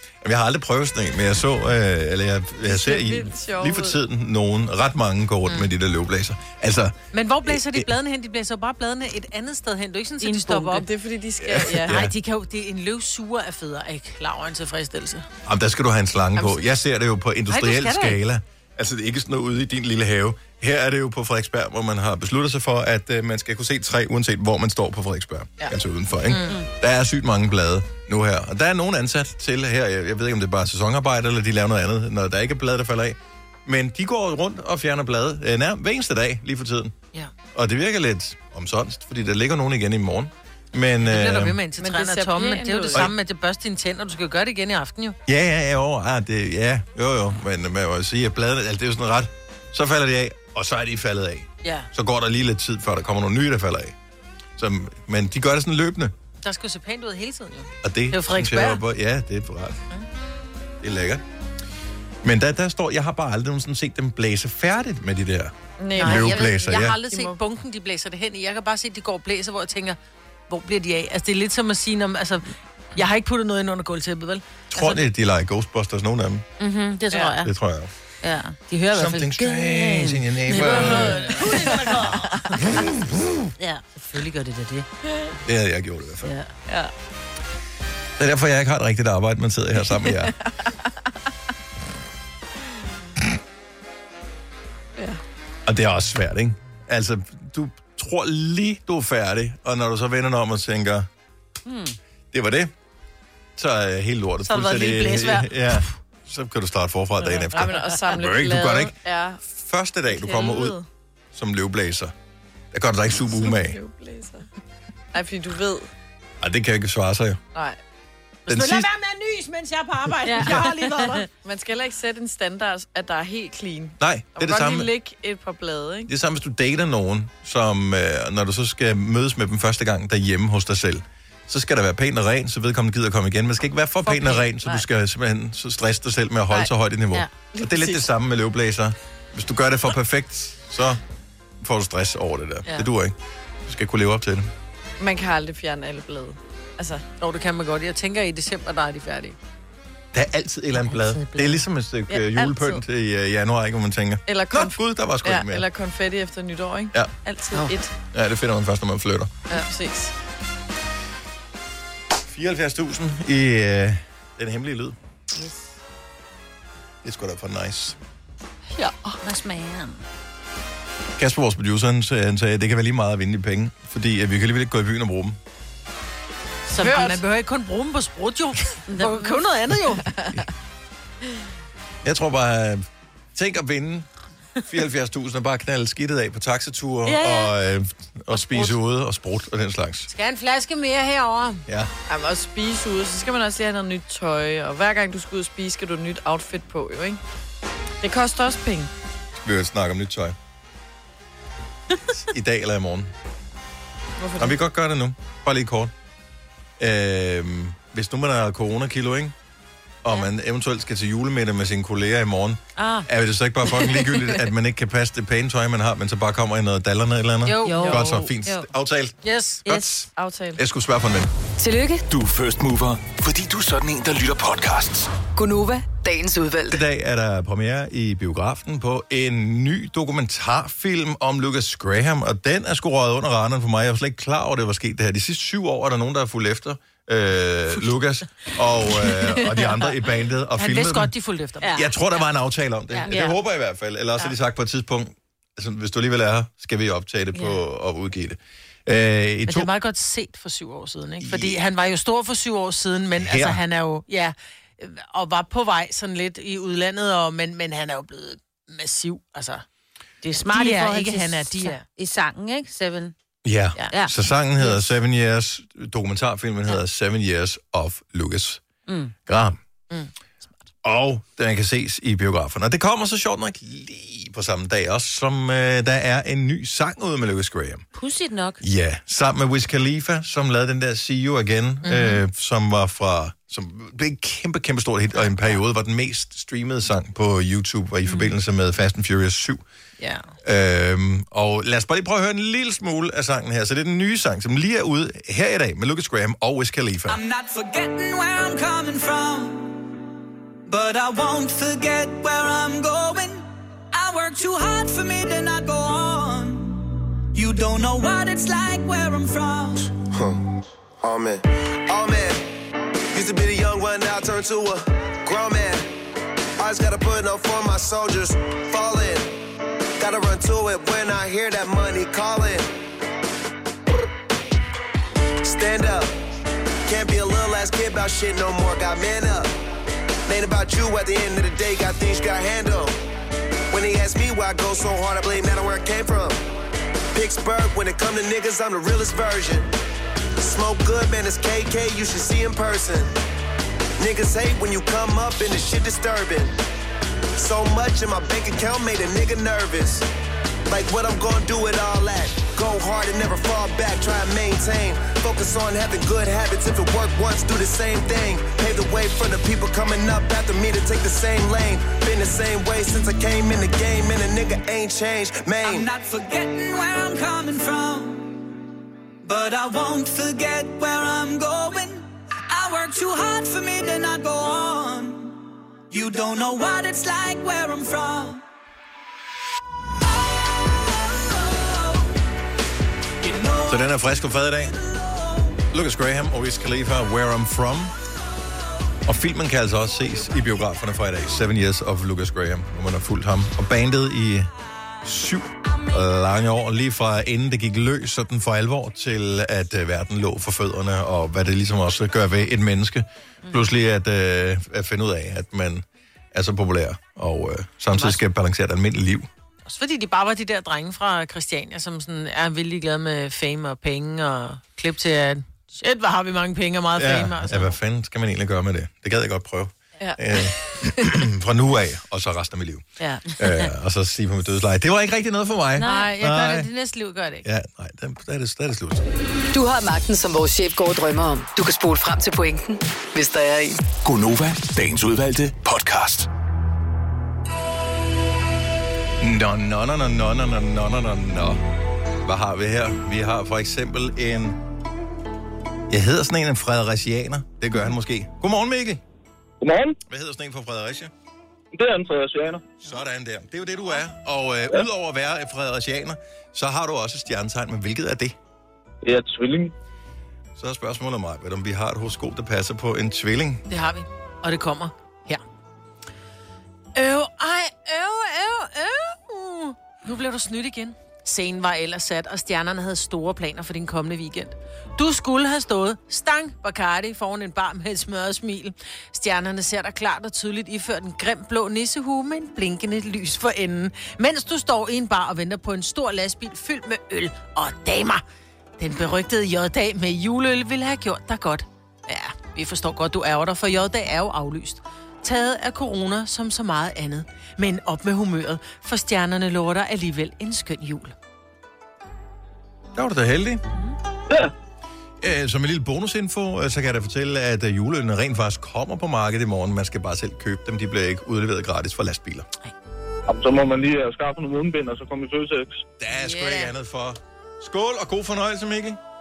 Jamen, Jeg har aldrig prøvet sådan en, men jeg så, øh, eller jeg, jeg ser i, vildt sjovt lige for ud. tiden nogen, ret mange går rundt mm. med de der løvblæser. Altså, Men hvor blæser de Øh, bladene hen? De blæser jo bare bladene et andet sted hen. Det er jo ikke sådan, I at en de stopper op. bunke. det er fordi, de skal... Ja. Nej, de kan jo, det er en løv suger af fædre. Er I klar over en tilfredsstillelse? Jamen, der skal du have en slange på. Jeg ser det jo på industriel Ej, det skal der skala. Altså, det er ikke sådan noget ude i din lille have. Her er det jo på Frederiksberg, hvor man har besluttet sig for, at øh, man skal kunne se træ, uanset hvor man står på Frederiksberg. Ja. Altså udenfor, ikke? Mm. Der er sygt mange blade nu her. Og der er nogen ansat til her. Jeg, jeg ved ikke, om det er bare sæsonarbejde, eller de laver noget andet, når der ikke er blade, der falder af. Men de går rundt og fjerner blade øh, nærmest hver eneste dag lige for tiden. Ja. Og det virker lidt omsonst, fordi der ligger nogen igen i morgen. Men, Det bliver øh, der ved med indtil Men det træerne er ser tomme, men pænt det er jo ud. det samme med, at det børste dine tænder. Du skal jo gøre det igen i aften jo. Ja, ja, ja, jo, ah, det, ja, jo, jo, men man må jo sige, at bladene, altså, det er jo sådan ret, så falder de af, og så er de faldet af. Ja. Så går der lige lidt tid, før der kommer nogle nye, der falder af. Så, men de gør det sådan løbende, Der skal jo se pænt ud hele tiden jo. og det, er jo synes jeg, Frederiksberg. var- Ja, det er rart. Det er lækkert. Men der, der står, jeg har bare aldrig nogensinde set dem blæse færdigt med de Nej, der. Nej, jeg, ved, Løvblæser, jeg ja. har aldrig set bunken, de blæser det hen i. Jeg kan bare se, at de går og blæser, hvor jeg tænker, hvor bliver de af? Altså, det er lidt som at sige, om, altså, jeg har ikke puttet noget ind under gulvtæppet, vel? mm-hmm, Tror altså, det, de leger Ghostbusters, nogle af dem? mm, det tror jeg. Det tror jeg. Ja. De hører i hvert fald. Something strange in your neighborhood. Ja, selvfølgelig gør det da det. Det havde jeg gjort i hvert fald. Ja. Ja. Det er derfor, jeg ikke har et rigtigt arbejde, men sidder her sammen med jer. Ja. Og det er også svært, ikke? Altså, du tror lige, du er færdig, og når du så vender dig om og tænker, hmm. det var det, så er hele lortet Så har det været et lille fuldstændig- Ja, så kan du starte forfra dagen efter. Ja, men og samle Må ikke, du gør blade. det ikke. Ja. Første dag, du kommer ud som løvblæser, der gør du dig ikke super umage. Løvblæser. Nej, fordi du ved... Ej, det kan jo ikke svare sig. jo. Nej. Den sidste, med at nys, mens jeg er på arbejde. Ja. Man skal heller ikke sætte en standard, at der er helt clean. Det nej, man det er kan det godt samme. lige lægge et par blade, Det ikke? er samme, hvis du dater nogen, som øh, når du så skal mødes med dem første gang derhjemme hos dig selv, så skal der være pæn og ren, så vedkommende gider at komme igen. Man skal ikke være for, pæn og pæn, ren, så nej. du skal simpelthen så stresse dig selv med at holde Nej. så højt et niveau. Ja, Ja, og det er lidt det samme med løvblæser. Hvis du gør det for perfekt, så får du stress over det der. Ja. Ja. Det duer ikke. Du skal kunne leve op til det. Man kan aldrig fjerne alle blade. Altså, Nå, det kan man godt. Jeg tænker, i december, der er de færdige. Der er altid et eller andet blad. Det er ligesom et stykke Ja, ja, julepynt i øh, januar, ikke, hvor man tænker, eller, Nå, konf- gud, der var sgu ja, ikke ja, mere. eller konfetti efter nytår, ikke? Ja. Altid Nå. et. Ja, det finder man først, når man flytter. Ja, præcis. 74.000 i øh, den hemmelige lyd. Det er sgu da for nice. Hvad smager den? Kasper, vores producer, han sagde, han sagde, at det kan være lige meget at vinde i penge, fordi at vi kan alligevel ikke gå i byen og bruge dem. Så Hørt. man behøver ikke kun bruge dem på sprut, jo. Man kan købe noget andet, jo. Jeg tror bare, øh, tænk at vinde 74.000 og bare knalde skidtet af på taxature ja, ja. og, øh, og spise ude og sprut og den slags. Skal jeg en flaske mere herover? Ja. Jamen, og spise ude, så skal man også lige have noget nyt tøj. Og hver gang du skal ud og spise, skal du et nyt outfit på, jo, ikke? Det koster også penge. Vi vil snakke om nyt tøj. I dag eller i morgen. Hvorfor Nå, vi kan godt gøre det nu. Bare lige kort. Øhm, hvis nu man har coronakilo, ikke? Og ja. man eventuelt skal til julemiddag med sine kolleger i morgen, Ah, er det så ikke bare fucking ligegyldigt, at man ikke kan passe det pæne tøj, man har, men så bare kommer i noget dallerne eller andet? Jo. Jo. Godt så, fint. Jo. Aftalt. Yes. Godt. Yes. Aftale. Jeg skulle spørge for en ven. Tillykke, Du er first mover, fordi du er sådan en, der lytter podcasts. Gunova, dagens udvalgte. I dag er der premiere i biografen på en ny dokumentarfilm om Lucas Graham, og den er sgu røget under radaren for mig. Jeg var slet ikke klar over, at det var sket det her. De sidste syv år er der nogen, der er fulgt efter øh, Lucas og, øh, og de andre i bandet og Han filmet vidste dem. godt, de fulgte efter. Ja. Jeg tror, der var en aftale om det. Ja. Ja. Det håber jeg i hvert fald. Eller også har de sagt på et tidspunkt, altså, hvis du alligevel er her, skal vi optage det på og udgive det. Øh, i Men to... det var meget godt set for syv år siden, ikke? Fordi han var jo stor for syv år siden, men Her. altså, han er jo... Ja, øh, og var på vej sådan lidt i udlandet, og, men, men han er jo blevet massiv, altså. det er smart De i er forhold ikke til han er, de er. I sangen, ikke? Seven. Ja. Ja. Så sangen hedder Seven Years, dokumentarfilmen hedder Seven Years of Lucas mm. Graham. Mm. Og den kan ses i biograferne. Og det kommer så sjovt nok lige på samme dag også, som øh, der er en ny sang ude med Lucas Graham. Pudsigt nok. Ja, sammen med Wiz Khalifa, som lavede den der See You Again, mm-hmm. øh, som var fra som blev et kæmpe, kæmpe stort hit, og i en periode var den mest streamede sang på YouTube, var i forbindelse med Fast and Furious 7. Ja. Øhm, og lad os bare lige prøve at høre en lille smule af sangen her. Så det er den nye sang, som lige er ude her i dag med Lucas Graham og Wiz Khalifa. I'm not forgetting where I'm coming from, but I won't forget where I'm going. I work too hard for me to not go on. You don't know what it's like where I'm from. Oh man, oh man. Used to be the young one, now I turned to a grown man. I just gotta put up for my soldiers, fall in. Gotta run to it when I hear that money calling. Stand up, can't be a little ass kid about shit no more. Got man up. Ain't about you at the end of the day, got things you gotta handle. When they ask me why I go so hard, I blame that on where I came from. Pittsburgh, when it come to niggas, I'm the realest version. Smoke good, man, it's KK, you should see in person. Niggas hate when you come up and the shit disturbing. So much in my bank account made a nigga nervous. Like what I'm gonna do with all that. Go hard and never fall back, try and maintain. Focus on having good habits. If it work once, do the same thing. Pave the way for the people coming up after me to take the same lane. Been the same way since I came in the game, and a nigga ain't changed, I'm man. not forgetting where I'm coming from, but I won't forget where I'm going. I work too hard for me to not go on. You don't know what it's like where I'm from. Så den er frisk og fad i dag. Lucas Graham og Wiz Khalifa, Where I'm From. Og filmen kan altså også ses i biograferne fra i dag. Seven Years of Lucas Graham, hvor man har fulgt ham. Og bandet i syv lange år, lige fra inden det gik løs sådan for alvor, til at øh, verden lå for fødderne, og hvad det ligesom også gør ved et menneske. Pludselig at, øh, at finde ud af, at man er så populær, og øh, samtidig skal balancere et almindeligt liv. Også fordi de bare var de der drenge fra Christiania, som sådan er vildt glade med fame og penge og klip til at Shit, hvor har vi mange penge og meget Ja, fame, altså. ja, hvad fanden skal man egentlig gøre med det? Det gad jeg godt prøve. Ja. Øh, fra nu af, og så resten af mit liv. Ja. Øh, og så sige på mit dødsleje, det var ikke rigtig noget for mig. Nej, jeg gør Nej. det. Det næste liv gør jeg det ikke. Ja, nej, der, der, er det, der er det slut. Du har magten, som vores chef går og drømmer om. Du kan spole frem til pointen, hvis der er en. Gonova, dagens udvalgte podcast. Nå, nå, nå, nå, nå, nå, nå, nå, nå, nå, nå. Hvad har vi her? Vi har for eksempel en... Jeg hedder sådan en en fredericianer. Det gør han måske. Godmorgen, Mikkel. Godmorgen. Hvad hedder sådan en fra Fredericia? Det er Andreas Janer. Sådan der. Det er jo det, du er. Og øh, udover at være fredericianer, så har du også et stjernetegn. Men hvilket er det? Det er tvilling. Så er spørgsmålet mig, om vi har et horoskop, der passer på en tvilling. Det har vi. Og det kommer her. Øv, ej, øv, øv, øv. Nu blev du snydt igen. Scenen var ellers sat, og stjernerne havde store planer for din kommende weekend. Du skulle have stået stang Bacardi foran en bar med et smørret smil. Stjernerne ser dig klart og tydeligt iført en grim blå nissehue med en blinkende lys for enden, mens du står i en bar og venter på en stor lastbil fyldt med øl og damer. Den berygtede J-dag med juleøl ville have gjort dig godt. Ja, vi forstår godt, du ærger dig, for J-dag er jo aflyst. Taget af corona som så meget andet. Men op med humøret, for stjernerne lover dig alligevel en skøn jul. Der var du da heldig. Ja. Som en lille bonusinfo, øh, så kan jeg da fortælle, at øh, juleølene rent faktisk kommer på markedet i morgen. Man skal bare selv købe dem. De bliver ikke udleveret gratis fra lastbiler. Jamen, så må man lige øh, skaffe nogle mundbind, og så komme i Føtex. Der er sgu ikke andet for. Skål og god fornøjelse, Mikkel.